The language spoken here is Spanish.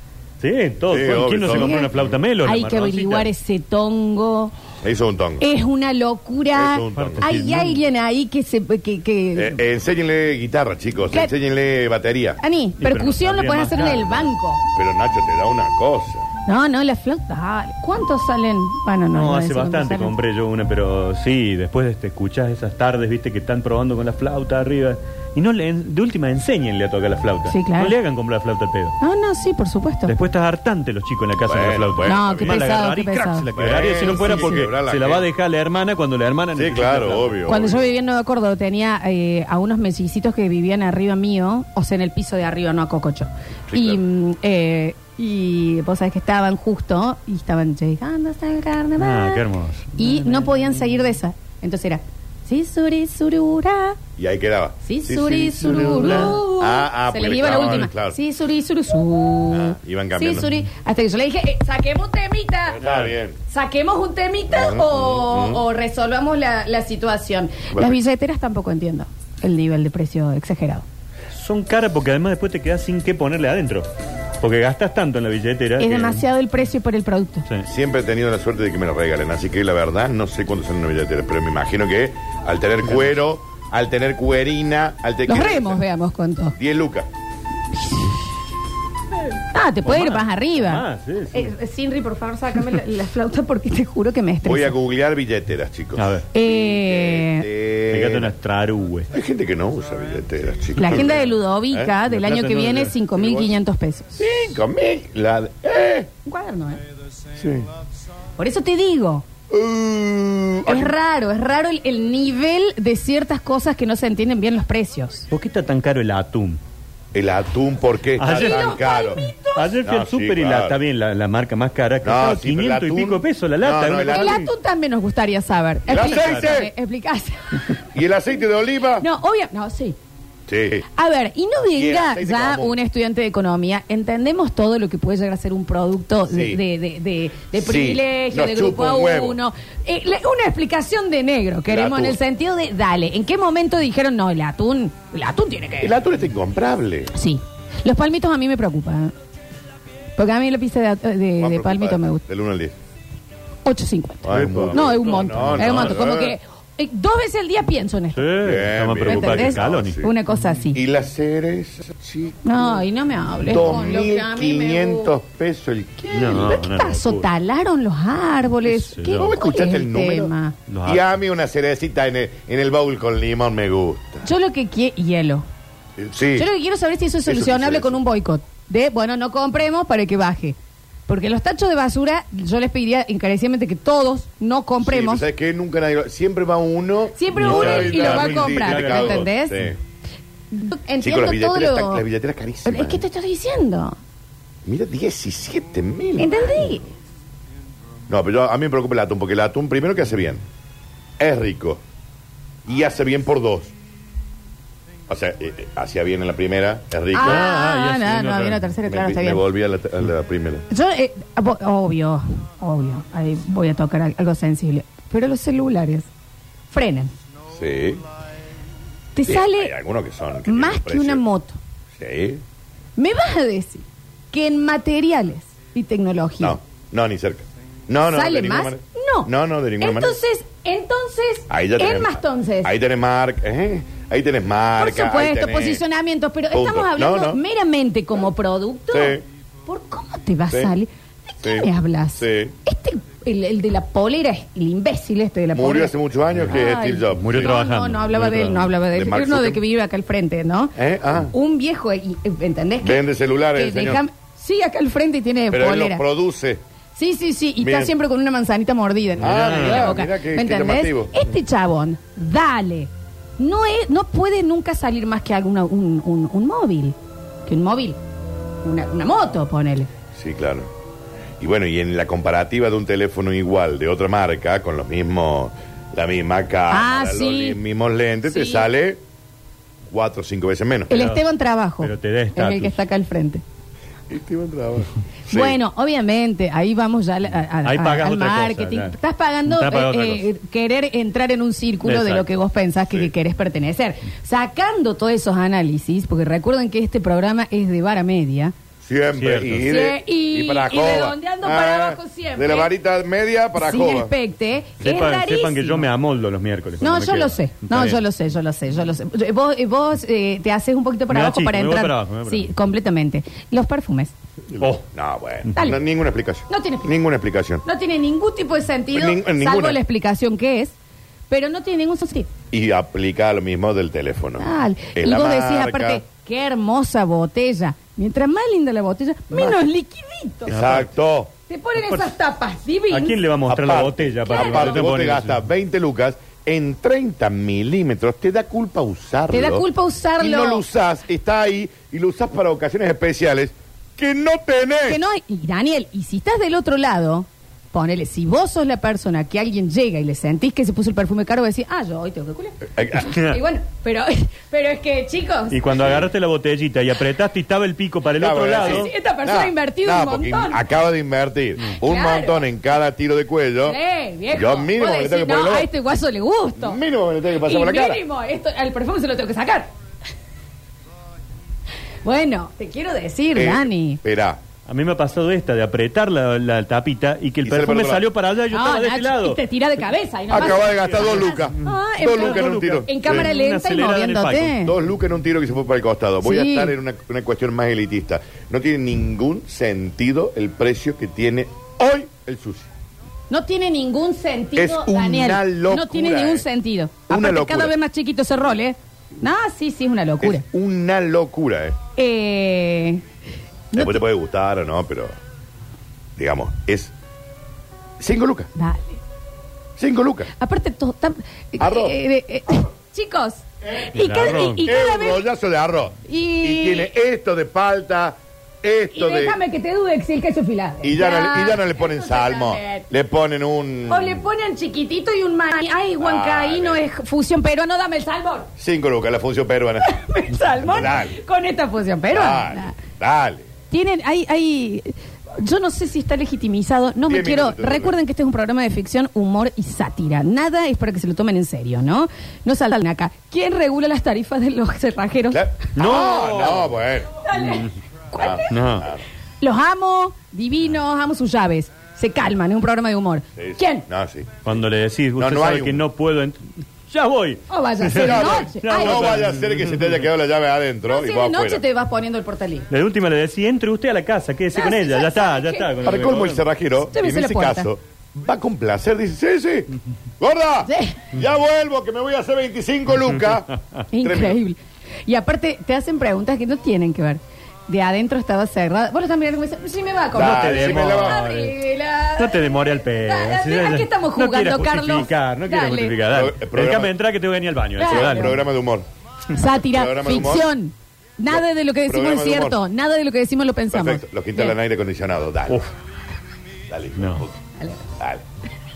Sí, todo. Sí, ¿Quién obvio, no se todo. compró una flauta melo? La Hay que marroncita. averiguar ese tongo. Eso es un tongo. Es una locura. Es un tongo. Hay alguien ahí que se. Que, que- Eh, eh, enséñenle guitarra, chicos. ¿Qué? Enséñenle batería. Ani, pero percusión lo también puedes más hacer en caro. el banco. Pero Nacho te da una cosa. No, no, la flauta. dale. ¿Cuántos salen? Bueno, no. No, iba a hace decir cuántos bastante salen. compré yo una, pero sí, después te escuchás esas tardes, viste, que están probando con la flauta arriba. Y no le, en- de última enséñenle a tocar la flauta. Sí, claro. No le hagan comprar la flauta al pedo. Ah, No, no, sí, por supuesto. Después estás hartante los chicos en la casa con la Bueno, flauta. bueno, No, qué Además, la pesado, qué agarraría y crack, pesado. se la quebraría si no Sí, fuera sí, porque sí. Quebrar la se la va a gente. dejar la hermana cuando la hermana Sí, necesita la claro, flauta. obvio. Cuando yo vivía en Nueva Córdoba tenía eh, a unos mesicitos que vivían arriba mío, o sea, en el piso de arriba, no a Cococho. Sí, y, claro. mm, eh, y vos sabés que estaban justo y estaban llegando hasta el carnaval. Ah, qué hermoso. Y no podían seguir de esa. Entonces era, sí, suri, surura. Y ahí quedaba. Sí, suri, sururu. Ah, ah, Se porque les le iba la clavaban, última. claro. Sí, suri, suru, su. Ah, iban cambiando. Sí, suri. Hasta que yo le dije, eh, saquemos un temita. Está bien. Saquemos un temita Ujú, o, ujú. o resolvamos la, la situación. Bueno. Las billeteras tampoco entiendo el nivel de precio exagerado. Son caras porque además después te quedas sin qué ponerle adentro. Porque gastas tanto en la billetera. Es que- demasiado el precio por el producto. Sí. Siempre he tenido la suerte de que me lo regalen, así que la verdad no sé cuántos son los billeteras, pero me imagino que al tener cuero, al tener cuerina, al tener... Los remos, veamos cuánto. 10 lucas. Ah, te puede O ir más, más arriba. Ah, o más, ah, sí, sí. Eh, eh, Sinri, por favor, sácame la, la flauta porque te juro que me estresa. Voy a googlear billeteras, chicos. A ver. Eh, Billeteras. Fíjate unas trarúes. Hay gente que no usa billeteras, chicos. la agenda de Ludovica ¿Eh? del La año plata que no viene, la- 5.500 pesos. 5 mil. La de- ¿Eh? Un cuaderno, ¿eh? Sí. Por eso te digo, Uh, es raro, es raro el, el nivel de ciertas cosas que no se entienden bien los precios. ¿Por qué está tan caro el atún? El atún, ¿por qué está Ayer- ¿Y tan los caro? palmitos? Ayer No, fui al Ah, sí, súper y la, claro. está bien, la, la marca más cara, que No, estaba sí, pero el 500 y atún- pico pesos la lata. No, no, una el cosa El atún- así. atún también nos gustaría saber. ¡El aceite! Explicase. ¿Y el aceite de oliva? No, obvio, no, sí. Sí. A ver, y no Y el diga aceite ya común. un estudiante de economía, entendemos todo lo que puede llegar a ser un producto de- Sí. de, de, de- de Sí, privilegio, nos de grupo chupa a un huevo. uno. Eh, le- una explicación de negro, queremos, en atún. el sentido de, dale, ¿en qué momento dijeron, no, el atún, el atún tiene que... El atún está incomprable. Sí. Los palmitos a mí me preocupan. ¿eh? Porque a mí la pizza de, at- de- de Más palmito preocupante, me gusta. Del 1 al 10. 8.50. Ah, es mucho. No, es un montón. No, no, es un montón. no, Como no. que eh, dos veces al día pienso en esto. Sí, está más bien. preocupada que ¿Entendés? Scaloni. Sí. Una cosa así. ¿Y la cereza, chico? No, y no me hables con lo que a mí me 2.500 gusta. pesos el kilo. No, ¿Pero qué no, pasó? no. ¿Talaron los árboles? Sí, ¿Qué no. ¿Vos cuál escuchaste es este el número? tema? Los Y ar- a mí una cerecita en el, en el bowl con limón me gusta. Yo lo que quiero... Hielo. Sí. Yo lo que quiero saber es si eso es Eso solucionable quise con un boicot. De, bueno, no compremos para que baje. Porque los tachos de basura, yo les pediría encarecidamente que todos no Sí, pero compremos. ¿Sabes qué? Nunca nadie lo- Siempre va uno. Siempre uno y lo va a sí, comprar, te cago. ¿entendés? Sí. Chicos, Entiendo las todo billeteras, lo... están- las billeteras carísimas. Es que te estoy diciendo. Mira, 17 mil. ¿Entendí? No, pero yo- a mí me preocupa el atún, porque el atún, primero que hace bien, es rico y hace bien por dos. O sea, eh, eh, hacía bien en la primera, es rico. Ah, Ah, ya no, sí, no, no, había una claro. tercera, me, claro, está me bien. volví a la, a la primera. Yo, eh, abo- obvio, obvio, ahí voy a tocar al- algo sensible. Pero los celulares frenan. Sí. Te Sí, Hay sale algunos que son. tienen más un que precio. una moto. Sí. ¿Me vas a decir que en materiales y tecnología No, no, ni cerca. No, no, de sale ninguna más? manera. No. No, no, de ninguna entonces, Entonces, manera. Ahí ya en tenés- más entonces. Ahí tenés marca. ¿eh? Ahí tenés Por marca. ahí supuesto, tenés- posicionamientos, pero Punto. estamos hablando No, no. meramente como producto. Sí. ¿Por cómo te va a Sí. salir? ¿De qué Sí. me hablas? Sí. Este, el, el de la polera, es el imbécil este de la polera. Murió hace muchos años que es Ay. Steve Jobs. Murió Sí. No, No, trabajando. no hablaba Murió de él, no trabajando. hablaba de él. De Mark Uno de Zuckerberg. que vive acá al frente, ¿no? ¿Eh? Ah. Un viejo, y- ¿entendés? Que- Vende celulares, que el señor. deja- Sí, acá al frente y tiene Pero él polera. los produce. Sí, sí, sí, y está Bien. siempre con una manzanita mordida en, Ah, en la mirá, boca. mirá qué- ¿Me qué entendés? llamativo. Este chabón, dale. No, es, no puede nunca salir más que alguna, un, un- un móvil. Que un móvil. Una, una moto, ponele. Sí, claro. Y bueno, y en la comparativa de un teléfono igual de otra marca, con los mismos, la misma cámara, Ah, sí. los li- mismos lentes, te Sí. sale cuatro o cinco veces menos. El Pero- Esteban Trabajo. pero te da es el estatus. que está acá al frente. Este buen trabajo. Sí. Bueno, obviamente, ahí vamos ya a- a- Ahí a- pagas al otra cosa, marketing. claro. Estás pagando Estás pagando eh, otra eh, querer entrar en un círculo de lo Exacto. que vos pensás que, Sí. que querés pertenecer. Sacando todos esos análisis, porque recuerden que este programa es de vara media. Siempre. Cierto. Y, de, Sí, y- y para y Jova. Ah, redondeando para abajo siempre. De la varita media para sin Jova. respecte. es Sepan, rarísimo. sepan que yo me amoldo los miércoles. No, cuando me yo quedo. lo sé. Está No, bien. yo lo sé, yo lo sé, yo lo sé. Yo- Vos, eh, vos eh, te haces un poquito para Me abajo achico, para me voy entrar. para abajo, me voy para sí, abajo. completamente. Los perfumes. Oh. No, bueno. Dale. No, ninguna explicación. No tiene explicación. Ninguna explicación. No tiene ningún tipo de sentido, Nin- salvo ninguna. la explicación que es, pero no tiene ningún sentido. Y aplica lo mismo del teléfono. Tal. Es Y la vos decís, marca. aparte, qué hermosa botella. Mientras más linda la botella, menos liquidito. Exacto. Te ponen esas tapas divinas. ¿A quién le va a mostrar la Aparte, botella para Claro. Aparte, que vos te ponen eso? gastas 20 lucas en 30 milímetros. Te da culpa usarlo. Te da culpa usarlo. Y no lo usás, está ahí y lo usás para ocasiones especiales que no tenés. Que no, y Daniel, y si estás del otro lado, ponele, si vos sos la persona que alguien llega y le sentís que se puso el perfume caro, decís, ah, yo hoy tengo que culiar. Eh, ah, Y bueno, pero, pero es que, chicos, Y cuando agarraste la botellita y apretaste y estaba el pico para el Claro, otro ¿verdad? lado. Sí, sí. esta persona ha invertido un porque montón. Mm. Acaba de invertir un Claro. montón en cada tiro de cuello. eh, viejo, Yo mínimo vos que le tengo decís, que poner no, la a boca. este guaso le gusto. Mínimo que le tengo que pasar y por la cara. mínimo, esto, al perfume se lo tengo que sacar. Bueno, te quiero decir, Eh, Dani. Esperá. A mí me ha pasado esta de apretar la, la tapita y que el Y sale perfume para otro salió para allá y yo No, estaba de Ah, Nacho, este lado. y te tira de cabeza. Y no Acaba pasa. de gastar dos lucas. Ah, en dos plan- lucas en un tiro. En cámara Sí. lenta y Una acelerada en el moviéndote. Dos lucas en un tiro que se fue para el costado. Voy a Eh. Sí. estar en una, una cuestión más elitista. No tiene ningún sentido el precio que tiene hoy el sushi. No tiene ningún sentido, Es una Daniel. locura, no tiene ningún eh. sentido. Una Aparte, locura. cada vez más chiquito ese rol, ¿eh? No, sí, sí, es una locura. Es una locura, ¿eh? Eh, no Después te puede gustar o no, pero. Digamos, es. Cinco lucas. Dale. Cinco lucas. Aparte, todo tan- Arroz. eh, eh, eh, Chicos, y El cada, y- arroz. y Es cada un vez. rollazo de arroz. Y- Y... tiene esto de palta, Y esto de. déjame que te dude si el queso filado. Y ya, no, y ya no le ponen eso salmo. también. Le ponen un. O le ponen chiquitito y un maní. Ay, Huancaí no Dale. es fusión peruana, dame el salmón. Cinco lucas, la función peruana. El salmón Dale. con esta fusión peruana. Dale. Dale. Tienen, hay, hay. Yo no sé si está legitimizado. No me Diez quiero. minutos, Recuerden que este es un programa de ficción, humor y sátira. Nada es para que se lo tomen en serio, ¿no? No salgan acá. ¿Quién regula las tarifas de los cerrajeros? La- Ah, No. no, no, bueno. Mm. Dale. Ah, ¿Cuál es? No. Los amo, divinos, amo sus llaves. Se calman, es un programa de humor. Sí, sí. ¿Quién? No, sí. Cuando le decís, No, usted no hay sabe un- que no puedo. ent- Ya voy. O Oh, vaya a ser de No, noche. no, Ay, no vaya a ser que se te haya quedado la llave adentro no, y si vos de noche afuera. te vas poniendo el portalín. La última le decís, entre usted a la casa, quédese No, con sí, ella. ya Ya está, sabe ya que- está. con lo Para que- colmo, el cerrajero, en Llévese la ese puerta. caso, va con placer. Dice, sí, sí. Gorda, Sí. ya vuelvo, que me voy a hacer 25 lucas. Increíble. Y aparte, te hacen preguntas que no tienen que ver. De adentro estaba cerrada. Vos lo estás mirando y me dicen, sí me va a comer. No te demores. Abrila. No te demore al pedo. Dale, Sí, dale. Aquí estamos No quieras jugando, Carlos. justificar, No quiero Dale. justificar. Dale. Pro- programa- Déjame entrar que tengo que ir al baño. Claro. Eso, dale. Programa de humor. Sátira, Programa de humor. ficción. Nada de lo que decimos es Programa de humor. cierto. Nada de lo que decimos lo pensamos. Perfecto. Los que instalan Bien. aire acondicionado, dale. Uf. Dale. hijo No. de puta. Dale.